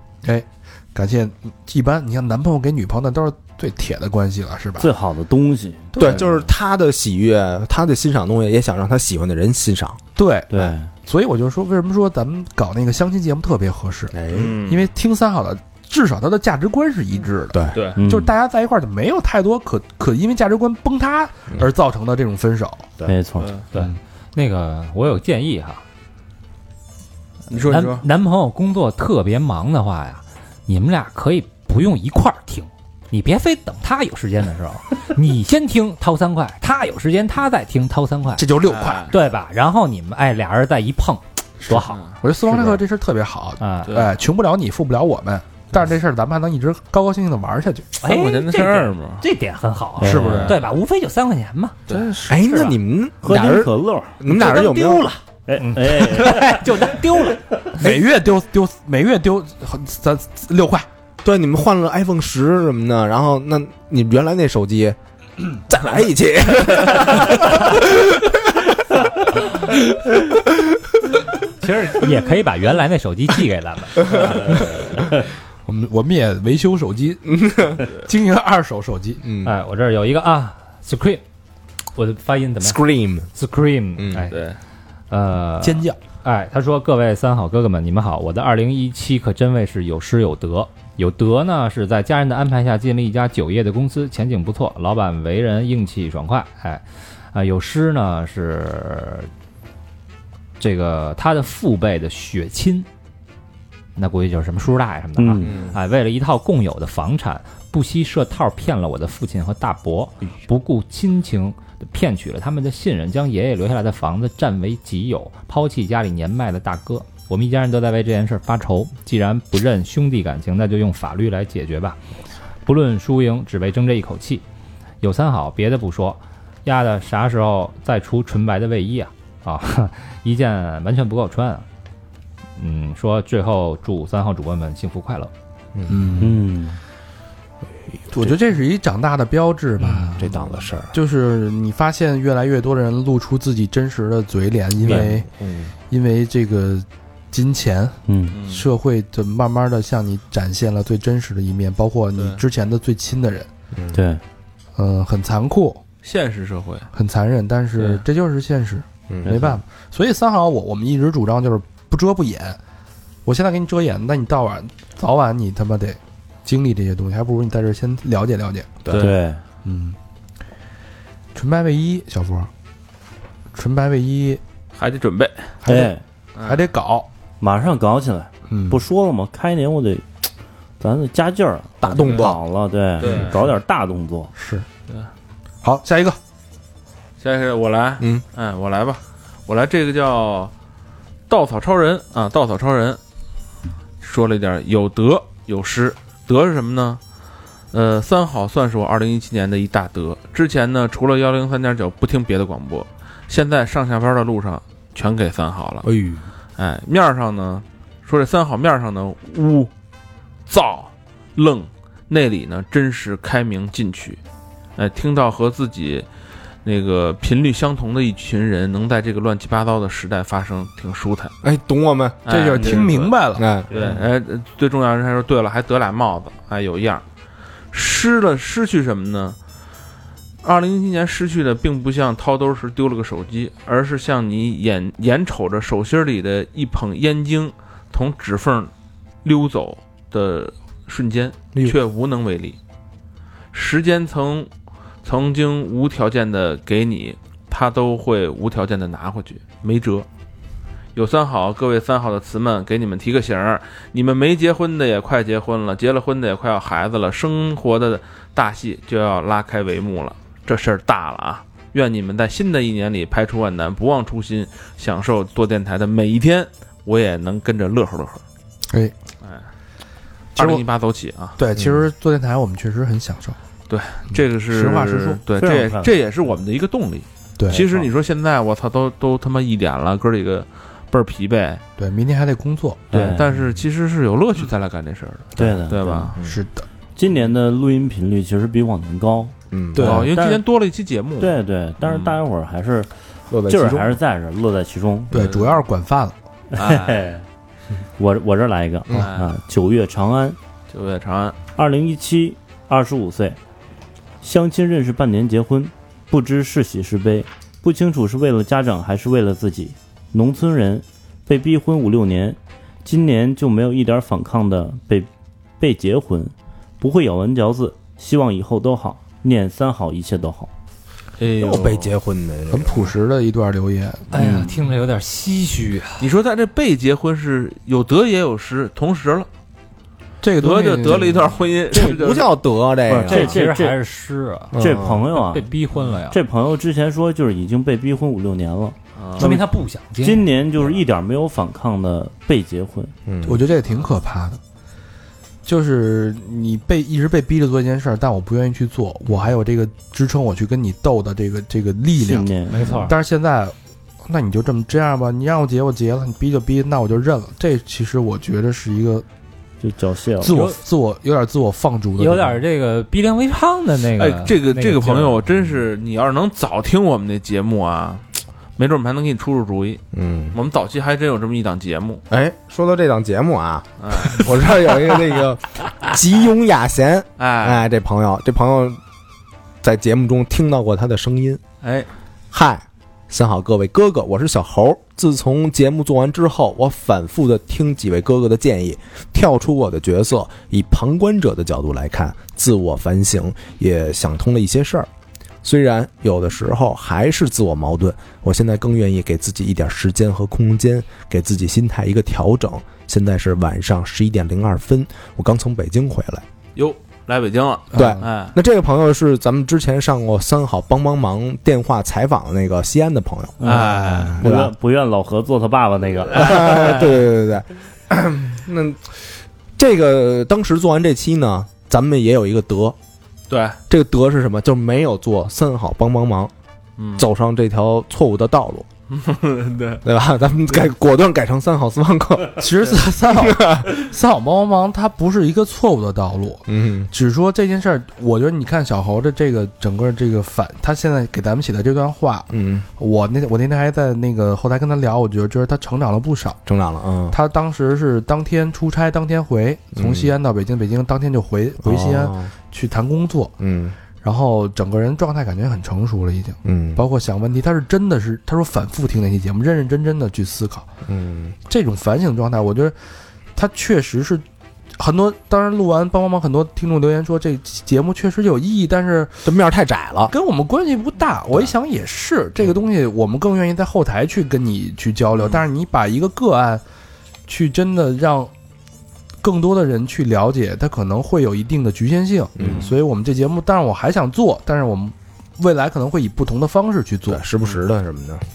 哎，感谢。一般你看，男朋友给女朋友那都是最铁的关系了，是吧？最好的东西，对，就是她的喜悦，她的欣赏东西，也想让她喜欢的人欣赏，对，对，哎所以我就说，为什么说咱们搞那个相亲节目特别合适？哎，嗯因为听三好的，至少他的价值观是一致的。对，对，嗯就是大家在一块儿就没有太多可可因为价值观崩塌而造成的这种分手。没错，呃嗯对，那个我有建议哈，你说你男说，男朋友工作特别忙的话呀，你们俩可以不用一块儿听，你别非等他有时间的时 候，你先听掏三块，他有时间他再听掏三块，这就六块。哎，对吧？然后你们哎俩人再一碰，多好我觉得私房课这事儿特别好，啊！对哎，穷不了你，富不了我们，但是这事儿咱们还能一直高高兴兴的玩下去。哎三块钱的这事儿点嘛，这点很好啊，是不是对吧？无非就三块钱 嘛，真是，哎，那你们喝俩点人，嗯可乐，你们俩人有没有丢了？哎嗯哎，就当丢了。每月丢丢，每月丢咱六块，对，你们换了 iPhone 十什么的，然后那你原来那手机再来一期，其实也可以把原来那手机寄给咱们，我们我们也维修手 机，经营二手手机。嗯 哎，我这儿有一个啊，scream，我的发音怎么样，Scream， ？scream，、嗯哎，对，呃，尖叫，哎，他说：“各位三好哥哥们，你们好！我的二零一七可真谓是有失有得。有得呢，是在家人的安排下进了一家酒业的公司，前景不错，老板为人硬气爽快。哎，啊、有失呢是这个他的父辈的血亲，那估计就是什么叔叔大爷什么的啊。嗯，哎，为了一套共有的房产，不惜设套骗了我的父亲和大伯，不顾亲情地骗取了他们的信任，将爷爷留下来的房子占为己有，抛弃家里年迈的大哥。我们一家人都在为这件事发愁。既然不认兄弟感情，那就用法律来解决吧，不论输赢，只为争这一口气。有三好，别的不说，丫的啥时候再出纯白的卫衣啊？啊， 一件完全不够穿啊。嗯，说最后祝三号主播们幸福快乐。嗯，嗯，我觉得这是一长大的标志吧。这档子事儿，嗯就是你发现越来越多的人露出自己真实的嘴脸，因为嗯，因为这个金钱，嗯，社会的慢慢的向你展现了最真实的一面，包括你对之前的最亲的人，对，嗯，很残酷，现实社会，很残忍，但是这就是现实，嗯没办法。所以三好我我们一直主张就是不遮不掩，我现在给你遮掩，那你到晚早晚你他妈得经历这些东西，还不如你在这儿先了解了解。对，嗯，纯白卫衣，小佛，纯白卫衣还得准备，还得、哎，还得搞，马上搞起来，嗯，不说了吗？开年我得，咱得加劲儿，大动作搞了，对，对搞点大动作。是对，好，下一个，下一个我来，嗯，哎，我来吧，我来这个叫稻草超人啊，稻草超人说了一点有得有失，得是什么呢？呃，三好算是我二零一七年的一大得。之前呢，除了幺零三点九不听别的广播，现在上下班的路上全给三好了。哎呦，哎，面儿上呢，说这三好面儿上呢，污、燥、愣，内里呢真实、开明、进取。哎，听到和自己那个频率相同的一群人能在这个乱七八糟的时代发生，挺舒坦。哎，懂我们，这就是听明白了，哎，对，哎，最重要的是还说对了，还得俩帽子，哎，有样儿。失了，失去什么呢？二零一七年失去的，并不像掏兜时丢了个手机，而是像你眼眼瞅着手心里的一捧烟晶从指缝溜走的瞬间，哎呦却无能为力。时间曾曾经无条件的给你，他都会无条件的拿回去，没辙。有三好，各位三好的词们，给你们提个醒儿：你们没结婚的也快结婚了，结了婚的也快要孩子了，生活的大戏就要拉开帷幕了，这事儿大了啊！愿你们在新的一年里排除万难，不忘初心，享受做电台的每一天。我也能跟着乐呵乐呵。哎，其实我二零一八走起啊！对，其实做电台我们确实很享受，这个是实话实说，对，非这常也看这也是我们的一个动力。对，其实你说现在我操，都都他妈一点了，哥几个倍儿疲惫，对，明天还得工作，哎但是其实是有乐趣才来干这事儿的，对的，对吧？是的，今年的录音频率其实比往年高，嗯，对哦因为今但是年多了一期节目，对对，但是嗯大家伙儿还是乐在劲儿其中还是在这儿，乐在其中。对，对主要是管饭了，哎，我我这儿来一个哎，啊，九月长安，就在长安，二零一七，二十五岁，相亲认识半年结婚，不知是喜是悲，不清楚是为了家长还是为了自己。农村人被逼婚五六年，今年就没有一点反抗的被被结婚，不会咬文嚼字，希望以后都好。念三好，一切都好。哎呦又被结婚的，很朴实的一段留言，哎呀，听着有点唏嘘啊。你说他这被结婚是有得也有失，同时了，这个东得西就得了一段婚姻，这不叫啊德，这不个是其实这还是诗啊，这朋友啊被，逼婚了呀，这朋友之前说就是已经被逼婚五六年了，啊说明他不想结。今年就是一点没有反抗的被结婚。嗯我觉得这也挺可怕的，就是你被一直被逼着做一件事儿，但我不愿意去做，我还有这个支撑我去跟你斗的这个这个力量信，念没错，但是现在，那你就这么这样吧，你让我结我结了，你逼就逼，那我就认了。这其实我觉得是一个就缴械了。自我有自我有点自我放逐的地方，有点这个逼良为娼的那个。哎，这个那这劲个儿朋友真是，你要是能早听我们那节目啊，没准我们还能给你出出主意。嗯，我们早期还真有这么一档节目，哎，说到这档节目啊，哎我这儿有一个那个吉永雅贤，哎哎，这朋友，这朋友在节目中听到过他的声音，哎，嗨，三好各位哥哥，我是小猴。自从节目做完之后，我反复的听几位哥哥的建议，跳出我的角色，以旁观者的角度来看，自我反省，也想通了一些事儿。虽然有的时候还是自我矛盾，我现在更愿意给自己一点时间和空间，给自己心态一个调整。现在是晚上十一点零二分，我刚从北京回来。哟，来北京了，对嗯哎，那这个朋友是咱们之前上过三好帮帮忙电话采访的那个西安的朋友，哎，嗯不对吧愿？不愿老何做他爸爸那个，啊， 对对对对， 那这个当时做完这期呢，咱们也有一个德，对，这个德是什么？就没有做三好帮帮忙，嗯， 走上这条错误的道路。对，对吧？ 咱们改果断改成三好四方 客。其实三三好 三好帮帮忙，它不是一个错误的道路，嗯只是说这件事儿，我觉得你看小猴的这个整个这个反，他现在给咱们写的这段话，嗯，我那我那天还在那个后台跟他聊，我觉得觉得他成长了不少。成长了，嗯，他当时是当天出差，当天回，从西安到北京，北京当天就回回西安哦，去谈工作，嗯然后整个人状态感觉很成熟了，已经，嗯包括想问题，他是真的是他说反复听那期节目，认认真真的去思考嗯这种反省状态，我觉得他确实是很多。当然录完帮帮忙，很多听众留言说这节目确实有意义，但是这面儿太窄了，跟我们关系不大。我一想也是，这个东西我们更愿意在后台去跟你去交嗯流。但是你把一个个案，去真的让更多的人去了解，它可能会有一定的局限性。嗯所以我们这节目，但是我还想做，但是我们未来可能会以不同的方式去做对，。时不时的什么的，